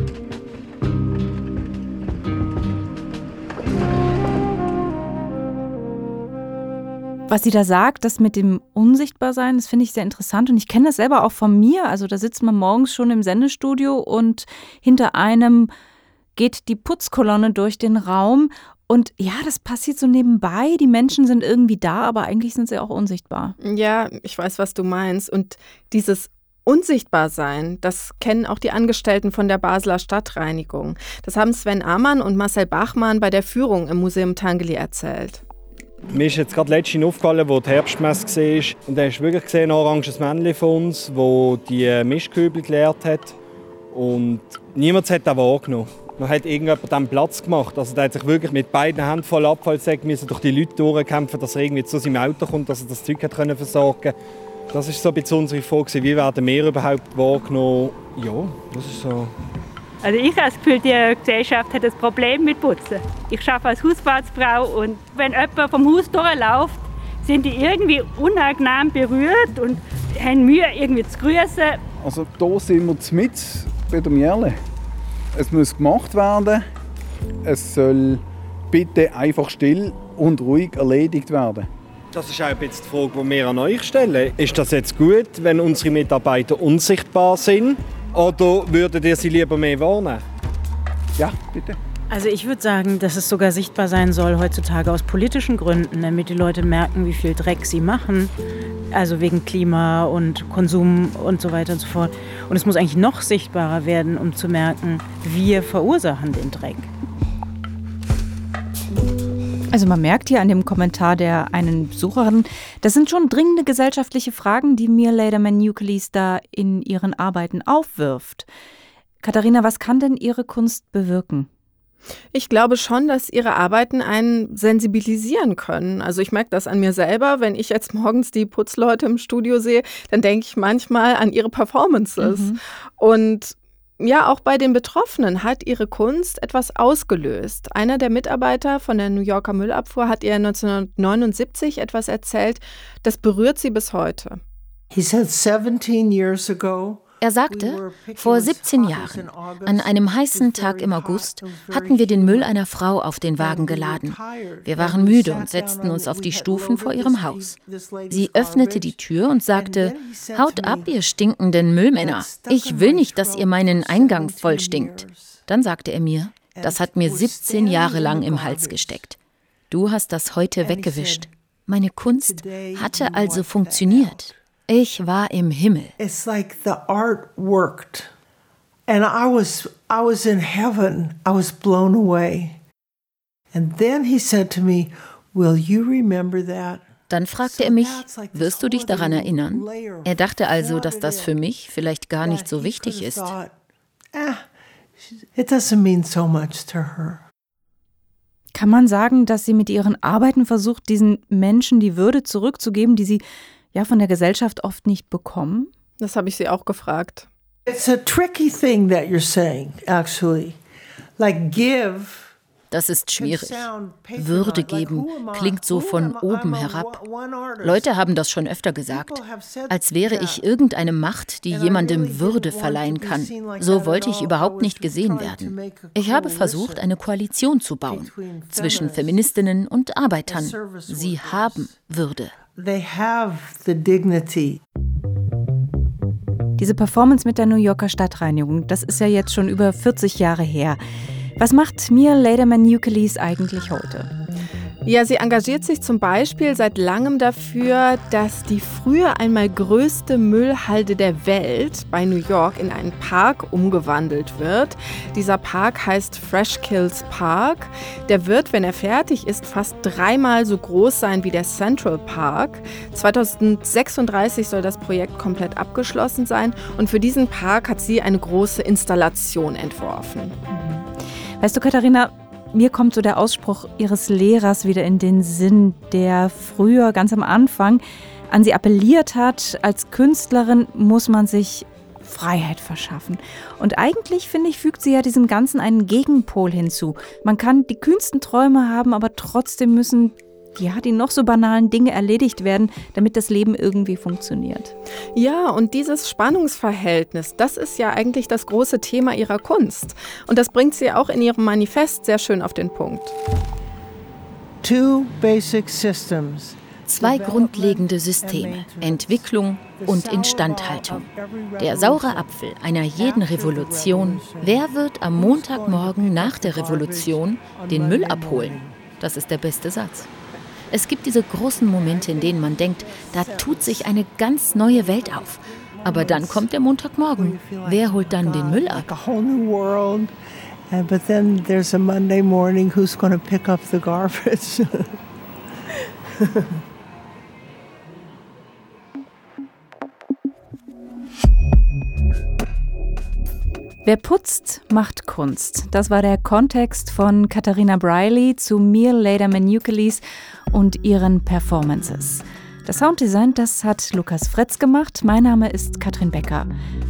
Was sie da sagt, das mit dem Unsichtbarsein, das finde ich sehr interessant und ich kenne das selber auch von mir. Also da sitzt man morgens schon im Sendestudio und hinter einem geht die Putzkolonne durch den Raum und ja, das passiert so nebenbei. Die Menschen sind irgendwie da, aber eigentlich sind sie auch unsichtbar. Ja, ich weiß, was du meinst. Und dieses Unsichtbarsein, das kennen auch die Angestellten von der Basler Stadtreinigung. Das haben Sven Amann und Marcel Bachmann bei der Führung im Museum Tangeli erzählt. Mir ist jetzt gerade letztens aufgefallen, wo die Herbstmesse war. Und da hast du wirklich gesehen, ein oranges Männchen von uns, das die Mischkübel geleert hat. Und niemand hat das wahrgenommen. Man hat irgendjemand dann Platz gemacht. Also der hat sich wirklich mit beiden Händen voll Abfallsäcke müssen durch die Leute durchkämpfen, dass er irgendwie zu seinem Auto kommt, dass er das Zeug hat können versorgen Das ist so ein bisschen unsere Frage, wie werden wir überhaupt wahrgenommen? Ja, das ist so. Also ich habe das Gefühl, die Gesellschaft hat ein Problem mit Putzen. Ich arbeite als Hausfahrtsfrau und wenn jemand vom Haus durchläuft, sind die irgendwie unangenehm berührt und haben Mühe, irgendwie zu grüßen. Also hier sind wir mit bei dem Mierle. Es muss gemacht werden. Es soll bitte einfach still und ruhig erledigt werden. Das ist auch bisschen die Frage, die wir an euch stellen. Ist das jetzt gut, wenn unsere Mitarbeiter unsichtbar sind? Oder würdet ihr sie lieber mehr wahrnehmen? Ja, bitte. Also ich würde sagen, dass es sogar sichtbar sein soll heutzutage aus politischen Gründen, damit die Leute merken, wie viel Dreck sie machen. Also wegen Klima und Konsum und so weiter und so fort. Und es muss eigentlich noch sichtbarer werden, um zu merken, wir verursachen den Dreck. Also man merkt hier an dem Kommentar der einen Besucherin, das sind schon dringende gesellschaftliche Fragen, die mir Lederman Nucleus da in ihren Arbeiten aufwirft. Katharina, was kann denn Ihre Kunst bewirken? Ich glaube schon, dass ihre Arbeiten einen sensibilisieren können. Also ich merke das an mir selber. Wenn ich jetzt morgens die Putzleute im Studio sehe, dann denke ich manchmal an ihre Performances. Mhm. Und ja, auch bei den Betroffenen hat ihre Kunst etwas ausgelöst. Einer der Mitarbeiter von der New Yorker Müllabfuhr hat ihr 1979 etwas erzählt, das berührt sie bis heute. He said 17 years ago er sagte, vor 17 Jahren, an einem heißen Tag im August, hatten wir den Müll einer Frau auf den Wagen geladen. Wir waren müde und setzten uns auf die Stufen vor ihrem Haus. Sie öffnete die Tür und sagte, Haut ab, ihr stinkenden Müllmänner. Ich will nicht, dass ihr meinen Eingang voll stinkt. Dann sagte er mir, das hat mir 17 Jahre lang im Hals gesteckt. Du hast das heute weggewischt. Meine Kunst hatte also funktioniert. Ich war im Himmel. It's like the art worked. And I was I was in heaven. I was blown away. And then he said to me, "Will you remember that?" Dann fragte er mich, wirst du dich daran erinnern? Er dachte also, dass das für mich vielleicht gar nicht so wichtig ist. Ah, it doesn't mean so much to her. Kann man sagen, dass sie mit ihren Arbeiten versucht, diesen Menschen die Würde zurückzugeben, die sie ja von der Gesellschaft oft nicht bekommen? Das habe ich sie auch gefragt. It's a tricky thing that you're saying, actually. Like give das ist schwierig. Würde geben klingt so von oben herab. Leute haben das schon öfter gesagt, als wäre ich irgendeine Macht, die jemandem Würde verleihen kann. So wollte ich überhaupt nicht gesehen werden. Ich habe versucht, eine Koalition zu bauen zwischen Feministinnen und Arbeitern. Sie haben Würde. Diese Performance mit der New Yorker Stadtreinigung, das ist ja jetzt schon über 40 Jahre her. Was macht Mia Lederman Euclid eigentlich heute? Ja, sie engagiert sich zum Beispiel seit langem dafür, dass die früher einmal größte Müllhalde der Welt bei New York in einen Park umgewandelt wird. Dieser Park heißt Fresh Kills Park. Der wird, wenn er fertig ist, fast dreimal so groß sein wie der Central Park. 2036 soll das Projekt komplett abgeschlossen sein und für diesen Park hat sie eine große Installation entworfen. Weißt du, Katharina, mir kommt so der Ausspruch ihres Lehrers wieder in den Sinn, der früher ganz am Anfang an sie appelliert hat, als Künstlerin muss man sich Freiheit verschaffen. Und eigentlich, finde ich, fügt sie ja diesem Ganzen einen Gegenpol hinzu. Man kann die kühnsten Träume haben, aber trotzdem müssen ja, die noch so banalen Dinge erledigt werden, damit das Leben irgendwie funktioniert. Ja, und dieses Spannungsverhältnis, das ist ja eigentlich das große Thema ihrer Kunst. Und das bringt sie auch in ihrem Manifest sehr schön auf den Punkt. Two basic systems. Zwei grundlegende Systeme, Entwicklung und Instandhaltung. Der saure Apfel einer jeden Revolution. Wer wird am Montagmorgen nach der Revolution den Müll abholen? Das ist der beste Satz. Es gibt diese großen Momente, in denen man denkt, da tut sich eine ganz neue Welt auf. Aber dann kommt der Montagmorgen. Wer holt dann den Müll ab? But then there's a Monday morning who's going to pick up the garbage. Wer putzt, macht Kunst. Das war der Kontext von Katharina Briley zu Mir Lederman Euclid und ihren Performances. Das Sounddesign, das hat Lukas Fretz gemacht. Mein Name ist Katrin Becker.